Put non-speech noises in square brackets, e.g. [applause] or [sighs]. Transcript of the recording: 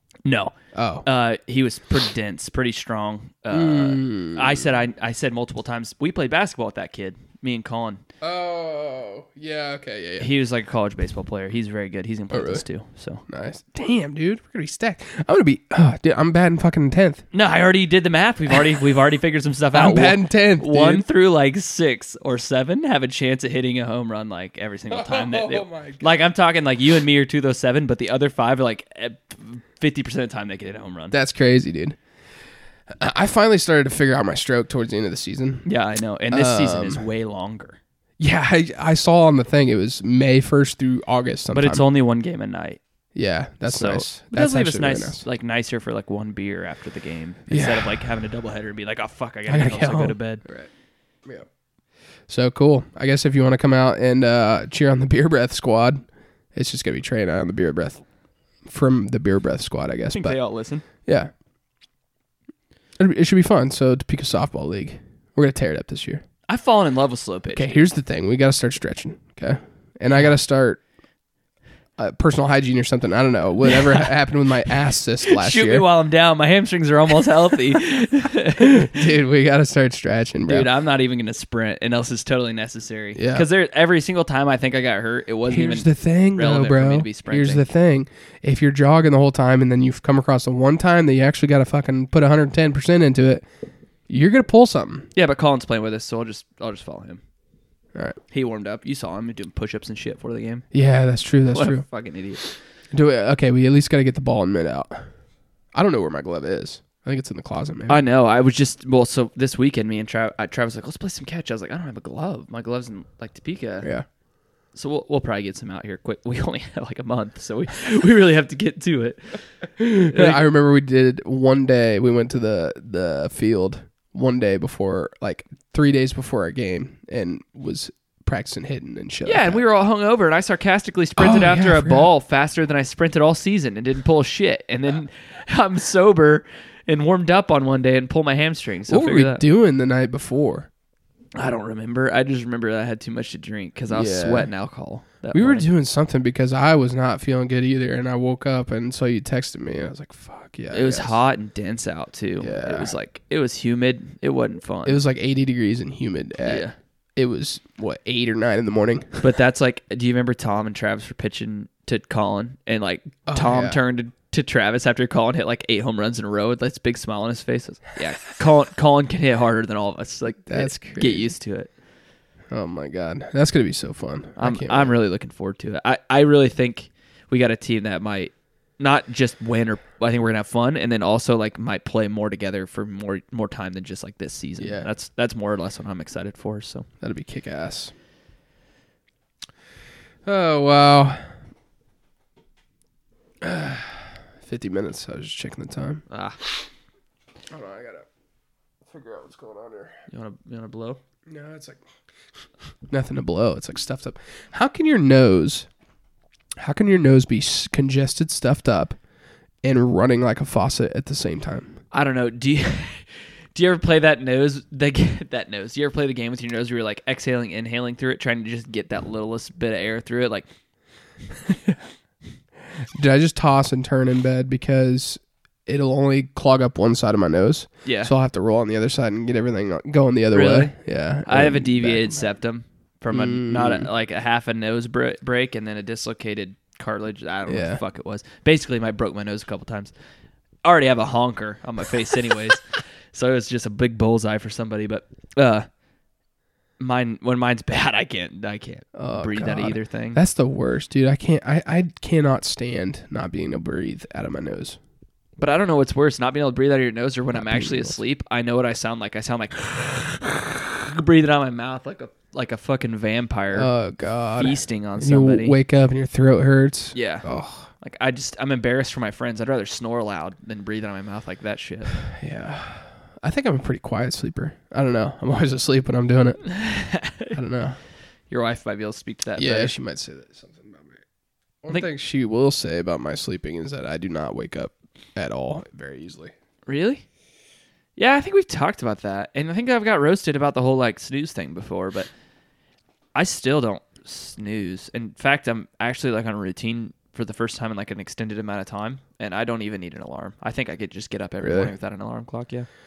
no, Oh, uh, he was pretty dense, pretty strong. Uh, Mm. Um, I said I, I said multiple times we played basketball with that kid, me and Colin. Oh, yeah, okay, yeah, yeah. He was like a college baseball player. He's very good. He's gonna Oh, play with us too. So Nice. Damn, dude. We're gonna be stacked. I'm gonna be oh, dude, I'm bad in fucking tenth. no, I already did the math. We've already we've already figured some stuff out. [laughs] I'm bad in tenth. Uh, One dude. through like six or seven have a chance at hitting a home run like every single [laughs] time. That they- Oh my God. Like I'm talking like you and me are two of those seven, but the other five are like eh, fifty percent of the time they get a home run. That's crazy, dude. I I finally started to figure out my stroke towards the end of the season. yeah, I know. And this season Um, is way longer. Yeah, I, I saw on the thing it was May first through August. Sometime. But it's only one game a night. Yeah, that's so nice. It does That's leave us actually really nice, like nicer for like one beer after the game Yeah. instead of like having a doubleheader and be like, oh fuck, I I gotta, gotta go, get so go home. to bed. Yeah. So cool. I guess if you want to come out and uh, cheer on the Beer Breath Squad, it's just gonna be Trey and I on the Beer Breath from the Beer Breath Squad, I I guess. think But they all listen. yeah, It'll be- it should be fun. So Topeka softball league, we're gonna tear it up this year. I've fallen in love with slow pitch. Okay, here's the thing: we gotta start stretching. Okay, and I gotta start. Uh, personal hygiene or something. I don't know. [laughs] Whatever ha- happened with my ass cyst last Shoot year, me while I'm down. My hamstrings are [laughs] almost healthy, dude. We gotta start stretching, bro. dude. I'm not even gonna sprint unless it's totally necessary. Yeah. Because there, every single time I think I got hurt, it wasn't Here's even. the thing, though, relevant for me bro. to be sprinting. Here's the thing: if you're jogging the whole time and then you've come across the one time that you actually got to fucking put 110 percent into it, you're gonna pull something. yeah, but Colin's playing with us, so I'll just I'll just follow him. All right. He warmed up. You saw him doing push-ups and shit for the game. Yeah, that's true. That's what a true. fucking idiot. Do it. Okay, we at least got to get the ball in mid out. I don't know where my glove is. I think it's in the closet, man. I know. I was just well. So this weekend, me and Trav, uh, Travis like, let's play some catch. I was like, I don't have a glove. My gloves in like Topeka. [laughs] yeah. So we'll we'll probably get some out here quick. [laughs] We only have like a month, so we we really have to get to it. Yeah, I remember we did one day. We went to the the field one day before, like three days before our game, and was practicing hitting and shit. Yeah, like and we were all hung over, and I sarcastically sprinted Oh, yeah, after I a forgot. ball faster than I sprinted all season and didn't pull shit. And then [laughs] I'm sober and warmed up on one day and pull my hamstring. that. So what were figure we that- doing the night before? I don't remember. I just remember that I had too much to drink because I was Yeah. sweating alcohol. That We were morning. doing something because I was not feeling good either, and I woke up and so you texted me. And I was like, "Fuck yeah!" It was yes. hot and dense out too. Yeah. It was like it was humid. It wasn't fun. It was like 80 degrees and humid. At, yeah. It was what eight or nine in the morning. [laughs] But that's like, do you remember Tom and Travis were pitching to Colin, and like Oh, Tom yeah. turned to, to Travis after Colin hit like eight home runs in a row with this big smile on his face. I was like, [laughs] yeah, Colin, Colin can hit harder than all of us. Like, That's eh, crazy. get used to it. Oh my god, that's gonna be so fun. I I'm can't I'm wait. really looking forward to it. I I really think we got a team that might not just win or I think we're gonna have fun, and then also like might play more together for more more time than just like this season. Yeah. that's that's more or less what I'm excited for. So that'll be kick ass. Oh wow. [sighs] 50 minutes. I was just checking the time. ah, Hold on, I gotta figure out what's going on here. you wanna you wanna blow? No, it's like [laughs] nothing to blow. It's like stuffed up. How can your nose? How can your nose be s- congested, stuffed up, and running like a faucet at the same time? I don't know. Do you [laughs] do you ever play that nose? That g- [laughs] that nose. Do you ever play the game with your nose? Where you're like exhaling, inhaling through it, trying to just get that littlest bit of air through it. Like Did I just toss and turn in bed because it'll only clog up one side of my nose? yeah, So I'll have to roll on the other side and get everything going the other Really? way. Yeah, I have a and deviated back. septum from a not Mm. a, like a half a nose br- break and then a dislocated cartilage. I don't know what Yeah. the fuck it was. Basically, I broke my nose a couple times. I already have a honker on my [laughs] face, anyways. so it was just a big bullseye for somebody. But uh, mine when mine's [laughs] bad, I can't I can't Oh, breathe out of God. either thing. That's the worst, dude. I can't. I, I cannot stand not being able to breathe out of my nose. But I don't know what's worse, not being able to breathe out of your nose or when I'm being actually able to. asleep. I know what I sound like. I sound like [laughs] breathing out of my mouth like a like a fucking vampire Oh God. feasting on And you somebody. wake up and your throat hurts. yeah. Oh Like I just I'm embarrassed for my friends. I'd rather snore loud than breathe out of my mouth like that shit. yeah. I think I'm a pretty quiet sleeper. I don't know. I'm [laughs] always asleep when I'm doing it. I don't [laughs] know. Your wife might be able to speak to that. Yeah, better. she might say that something about me. One Think- thing she will say about my sleeping is that I do not wake up at all very easily. Really? Yeah, I think we've talked about that. And I think I've got roasted about the whole like snooze thing before, but I still don't snooze. In fact, I'm actually like on a routine for the first time in like an extended amount of time, and I don't even need an alarm. I think I could just get up every Really? morning without an alarm clock, yeah.